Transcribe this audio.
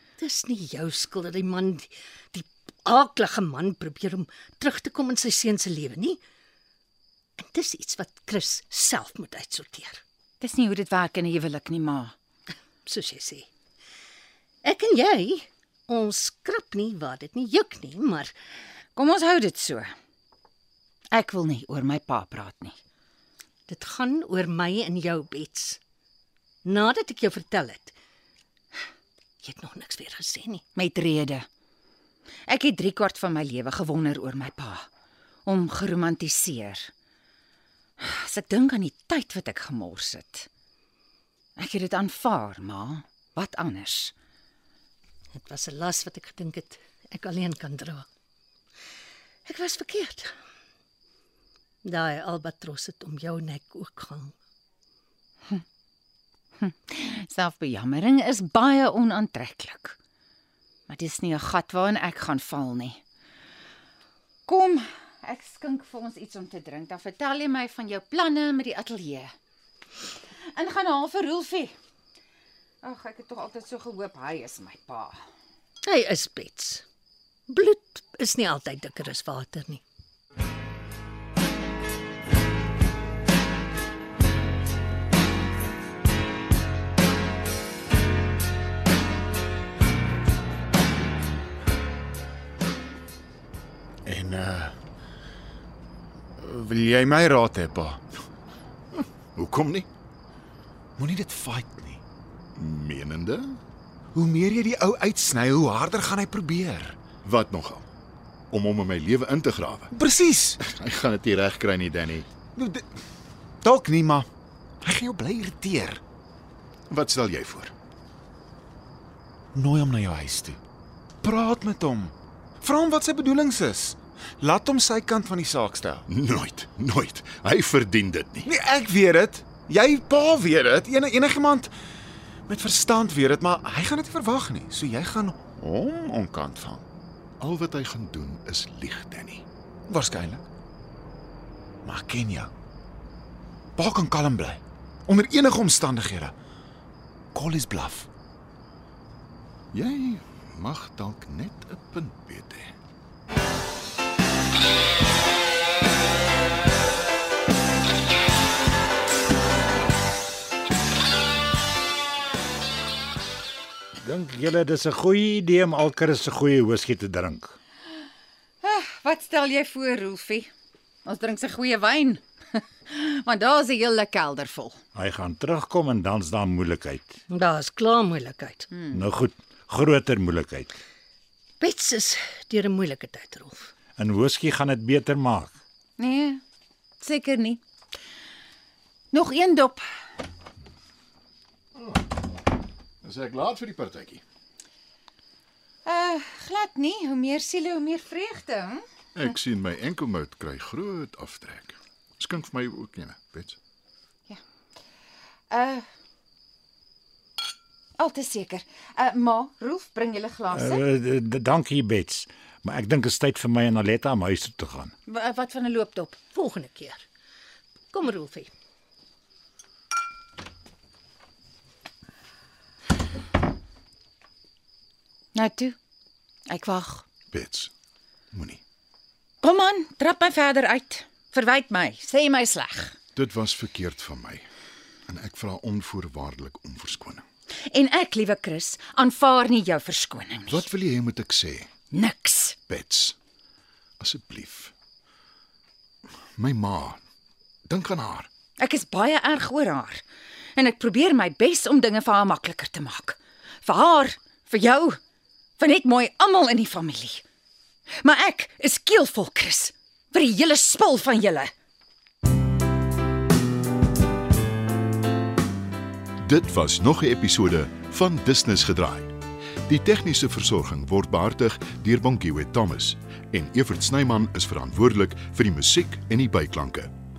Dis nie jou skuld dat die man die, die aaklige man probeer om terug te kom in sy seun se lewe nie. En dis iets wat Chris self moet uitsorteer, Dis nie hoe dit werk in 'n huwelik nie, ma. soos jy sê. Ek en jy, ons skrap nie waar dit nie juk nie, maar Kom ons hou dit so. Ek wil nie oor my pa praat nie. dit gaan oor my en jou bets. Nadat ek jou vertel het, jy het nog niks weer gesê nie. met rede. Ek het 3 kwart van my lewe gewonder oor my pa, hom geromantiseer. As ek dink aan die tyd wat ek gemors het. Ek het dit aanvaar, ma. Wat anders? Dit was 'n las wat ek gedink het ek alleen kan dra. Ek was verkeerd. Daai albatros het om jou nek ook gehang. Selfbejammering is baie onaantreklik. Maar dis nie 'n gat waarin ek gaan val nie. Kom, ek skink vir ons iets om te drink. Dan vertel jy my van jou planne met die ateljee. En gaan haal vir Rolfie. Ag, ek het tog altyd so gehoop hy is my pa. Hy is bets. Bloed is nie altyd dikker as water nie. En uh wil jy my raad hê, pa? Hoekom nie? Moenie dit fight nie. Menende? Hoe meer jy die ou uitsny, hoe harder gaan hy probeer. Wat nogal? Om hom in my lewe in te grawe. Presies. Ek gaan dit nie reg kry nie, Danny. Nou, di- Dalk nie, maar hy gaan jou bly irriteer. Wat stel jy voor? Nooi hom na jou huis toe. Praat met hom. Vra hom wat sy bedoelings is. Laat hom sy kant van die saak stel. Nooit, nooit. Hy verdien dit nie. Nee, ek weet dit. Jy pa weet dit. Ene enigiemand met verstand weet dit, maar hy gaan dit nie verwag nie. So jy gaan hom onkant vang. Al wat hy gaan doen is lieg, Danny. Waarskynlik. Maar ek ken jou. Pa kan kalm bly onder enige omstandighede. Call is bluff. Jy mag dalk net 'n punt weet hê. Dink julle dis 'n goeie idee om alker 'n goeie whisky te drink? Wat stel jy voor, Rolfie? Ons drink se goeie wyn. Want daar's 'n hele kelder vol. Hy gaan terugkom en dan's daar moeilikheid. Daar's klaar moeilikheid. Hmm. Nou goed, groter moeilikheid. Bets is deur 'n moeilike tyd, Rolf. En whisky gaan dit beter maak. Nee, seker nie. Nog een dop. Is ek laat vir die partytjie? Uh, glad nie. Hoe meer siele, hoe meer vreugde. Hm? Ek sien my enkelmout kry groot aftrek. Skink vir my ook eene, Bets. Uh Al te seker. Uh ma, Rolf, bring julle glase. Uh, d- d- dankie Bets, maar ek dink dit is tyd vir my en Aletta om huis toe te gaan. Uh, wat van 'n loopdop? Volgende keer. Kom Rolfie. Nou toe. Ek wag. Bets. Moenie. Kom aan, trap my verder uit. Verwyd my, sê my sleg. Dit was verkeerd van my en ek vra onvoorwaardelik om verskoning. En ek, liewe Chris, aanvaar nie jou verskoning nie. Wat wil jy hê moet ek sê, Niks. Bets? Asseblief. My ma. Dink aan haar. Ek is baie erg oor haar en ek probeer my bes om dinge vir haar makliker te maak. Vir haar, vir jou, vir net mooi almal in die familie. Maar ek is keelvol, Chris, vir die hele spul van julle. Dit was nog 'n episode van Business Gedraai. Die tegniese versorging word behartig deur Bonnie Witt Thomas en Evert Snyman is verantwoordelik vir die musiek en die byklanke.